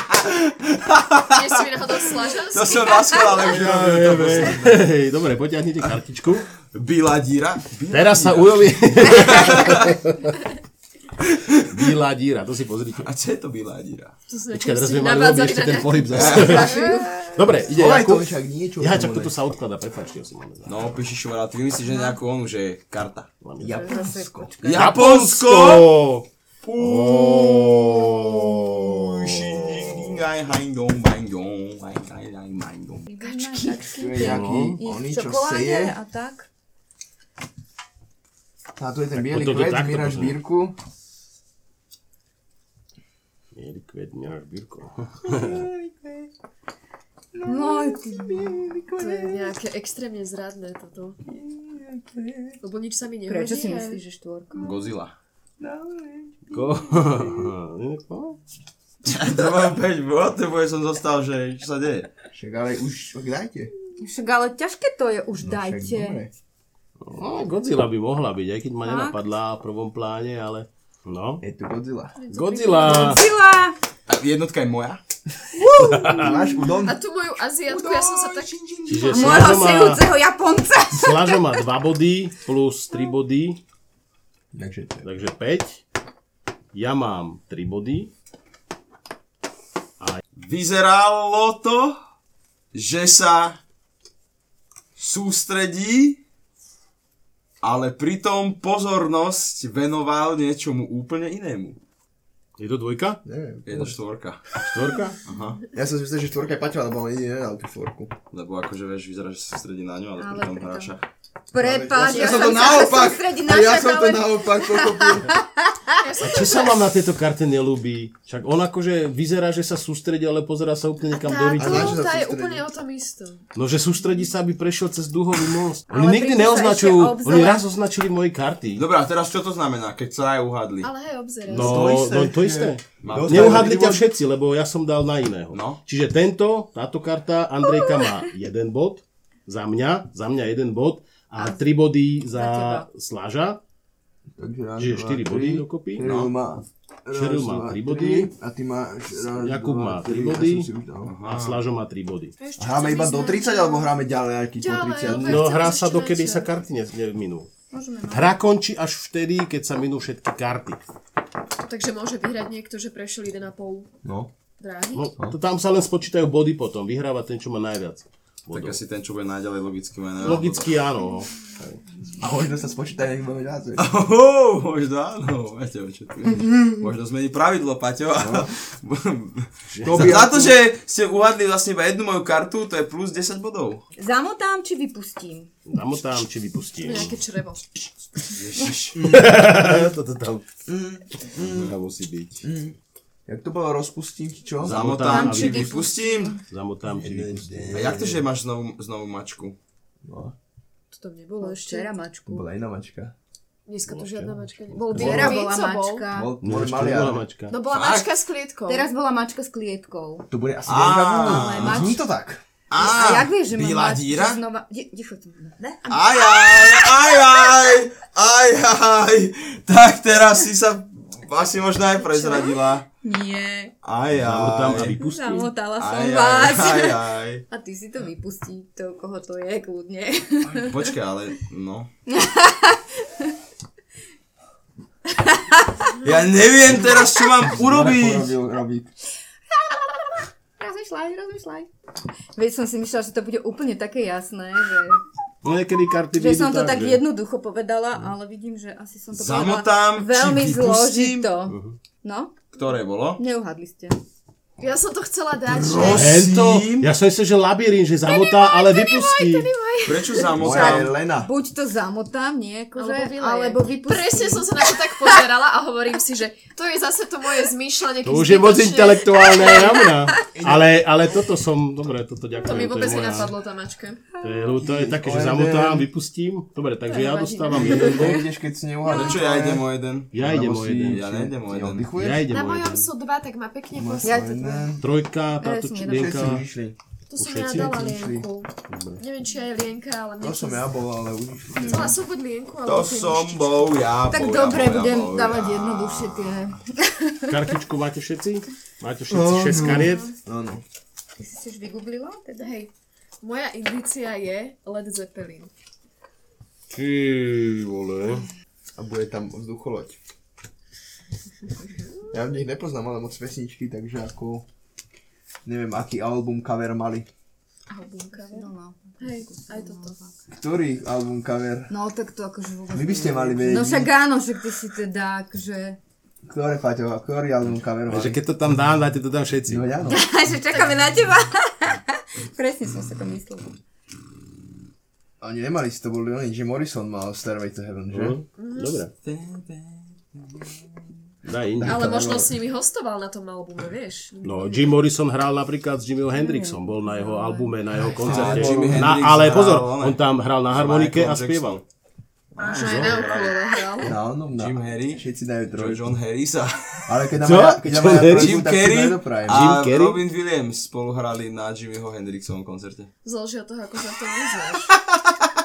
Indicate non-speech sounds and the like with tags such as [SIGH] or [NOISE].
Nie si mi náhodou slažal? To som naschval, ale už robím to posledné. Hej, Dobre, potiahnite kartičku. Bílá díra. Bílá Teraz sa díra. ujovi... [LAUGHS] Bílá díra, to si pozrite. A čo je to bílá díra? Počkaj, teraz sme mali urobiť ešte ten pohyb [LAUGHS] zase. Dobre, ide Volaj to Jakub. však niečo. Ja, čo čak, toto sa odkladá, prepáčte, ja som máme záujem. No, píši šomarát. Ty myslíš, že nejakú onu, že je karta. Japonsko. Japonsko! Tu je nejaký oný, čo seje. Čokoláde a tak. A tu je ten Tak biely toto kvet, takto míraš pozri. bírku. Mieli kvet, mieraš bírko. No, ty To je nejaké extrémne zradné toto. Lebo nič sa mi nehodí. Prečo si a- myslíš, že štvorka? Godzilla. Ko... [LAUGHS] To mám 5 bod, nebo som zostal, že čo sa deje? Však ale už, ok, dajte. Však ale ťažké to je, už No Však dajte. dobre. No, Godzilla by mohla byť, aj keď ma Fakt? nenapadla v prvom pláne, ale... No. Je tu Godzilla. Godzilla! Sila! A jednotka je moja? Máš udon? A tu moju Aziatku, ja som sa tak... Čiže Môjho Slažo má, sejúceho Japonca! [LAUGHS] Slažo má 2 body plus 3 body, Takže to je. takže 5. Ja mám 3 body. Vyzeralo to, že sa sústredí, ale pritom pozornosť venoval niečomu úplne inému. Je to dvojka? Neviem. Je to štvorka. Štvorka? Aha. Ja som si myslel, že štvorka je Paťo, lebo on jediný nedal tú štvorku. Lebo akože vieš, vyzerá, že sa sústredí na ňu, ale, Ale pritom pritom- hráča. Prepáč, ja, som to sa naopak, sústrediť na ja šak, som to ale- naopak [LAUGHS] pochopil. Čo sa vám na tejto karte nelúbi? Však on akože vyzerá, že sa sústredí, ale pozerá sa úplne niekam do Táto, riču. na čo sa tá je sústredí? úplne o tom istom. No, že sústredí sa, aby prešiel cez dúhový most. Oni Ale nikdy prídu sa ešte No, neoznačujú, obzerať. oni raz označili moje karty. Dobre, a teraz čo to znamená, keď sa aj uhádli? Ale hej, obzeraj. No, sa. to isté. No, to isté. Mám Dostali Neuhadli ťa vývoj- všetci, lebo ja som dal na iného. No. Čiže tento, táto karta Andrejka má jeden bod za mňa, za mňa jeden bod a tri body za Slaža, Takže raz, čiže dva, 4 tri. body dokopy. Cyril No. má... Cyril raz, má dva, tri body. A ty máš... Raz, Jakub dva, má tri, tri ja som body. si už dal. a Slažo má 3 body. Vieš, čo Hráme chcem iba do ísť na- 30 alebo hráme ďalej nejaký po Ďalej, 30? ale- No chcem hrá ísť sa čo dokedy najčas. sa karty ne- neminú. Môžeme mať. Hra končí až vtedy, keď sa minú všetky karty. Takže môže vyhrať niekto, že prešiel 1,5 No. dráhy. No, to tam sa len spočítajú body potom. Vyhráva ten, čo má najviac Tak bodov. asi ten, čo bude najďalej logicky má najviac. Logicky áno. no. A možno sa spočítaj, nech budeme ďalej. Oho, možno áno, Paťo, čo ty Možno zmení pravidlo, Paťo. [LAUGHS] To No. za, by- za to, že ste uhadli vlastne iba jednu moju kartu, to je plus 10 bodov. Zamotám či vypustím? Zamotám, či vypustím. [LAUGHS] Nejaké črevo. Ježiš. Mm. teda Toto tam... Tam musí byť. Mm. Jak to bolo, rozpustím ti čo? Zamotám Zamotám, či a vypustím. Zamotám, či vypustím. A jak to, že máš znovu, znovu mačku? No, To tam No, nebolo ešte. Včera to mačku. bola iná mačka. Dneska to žiadna mačka nebola. Bol Včera bielý, bola co bol? mačka. Bol, No, bol ešte maliar. nebola mačka. No bola Fakt? mačka s klietkou. Teraz bola mačka s klietkou. To bude asi Á, ale nejaká mač- Zní to tak. Á, A jak vieš, že mám bílá mačku díra? Znova... Di- Ticho tu. Ne? Aj, aj, aj, aj, aj, aj. Tak teraz si sa asi možno aj prezradila. Nie. Aj, Zamotám a aj. vypustím. Zamotala som Aj, aj, vás. aj, aj. A ty si to vypustí, to koho to je, kľudne. Počkaj, ale no. Ja neviem teraz, čo mám urobiť. Robil, robík. [LAUGHS] Rozmýšľaj, rozmýšľaj. Veď som si myslela, že to bude úplne také jasné, že, No niekedy karty vyjdú že som to tak že- jednoducho povedala, ale vidím, že asi som to Zamotám, povedala veľmi či vypustím? Uh-huh. zložito. No, Ktoré bolo? neuhadli ste. Ja som to chcela dať, že... Prosím. Hento, ja som myslel, že labyrín, že zamotá, ale vypustí. Moja Prečo je zamotám? Lena. Buď to zamotám, nie, akože, Alebo, alebo, vylejem. vypustím. Presne som sa na to tak pozerala a hovorím si, že to je zase to moje zmýšľanie. To keď už je moc zbytočne- [LAUGHS] intelektuálne na mňa. Ale, ale toto som, dobre, toto ďakujem. To mi vôbec je moja- nenapadlo tá mačka. To je, to je také, že Jeden. zamotám, vypustím. Dobre, takže ja nevadí. dostávam jeden bod. Nejdeš, keď si neuhádeš. Prečo čo ja je? idem o jeden? Ja idem Lebo o si- jeden. Ja nejdem o si jeden. oddychuješ? Ja idem Na o jeden. mojom sú dva, tak ma pekne Máš posl... Ja svoje, to- ne? Trojka, táto Ja som Všetci člienka. už išli. To som ja všetci? dala Všetci išli. Lienku. Neviem, či aj Lienka, ale To mne som ja bol, ale už išli. Chcela som buď Lienku, ale... To neviem. som bol ja. Tak bol ja, dobre, bol ja, budem bol ja. dávať jednoduchšie tie. Kartičku máte všetci? Máte všetci 6 kariet? Áno. Ty si si už vygooglila? Teda? Hej. Moja indícia je Led Zeppelin. Ty vole. A bude tam vzducholoď. Ja v nich nepoznám ale moc pesničky, takže ako... Neviem, aký album cover mali. Albumka. No, no. Hej, aj toto. Ktorý album cover? no tak to akože vôbec... Vy by ste mali vedieť. No však áno, však ty si teda, akože... Ktoré, Paťo, ktorý album cover mali? Takže keď to tam dám, dáte to tam všetci. No, áno. že čakáme na teba. [LAUGHS] Presne som sa to myslela. Oni nemali si to, boli oni, že Morrison mal Stairway to Heaven, že? Mhm. Dobre. Daj iný. Ale možno s nimi hostoval na tom albume, vieš? No, Jim Morrison hral napríklad s Jimmyho Hendrixom, bol na jeho albume, na jeho koncerte. Jimi Na, Hendrix ale hral, pozor, ale- on tam hral na harmonike a Michael Jackson. spieval. Možno no, aj na ukulele hral. Na onom, na... Jim Harry, no. Všetci dajú trojku. John Harrisa. Ale keď nám Čo? ja, keď nám John ja [LAUGHS] Harry? trojku, Jim tak si Carrey dajú doprajem. Jim a Carrey? Robin Williams spolu hrali na Jimmyho Hendrixovom koncerte. Zložia toho, ako [LAUGHS] sa v tom vyznáš.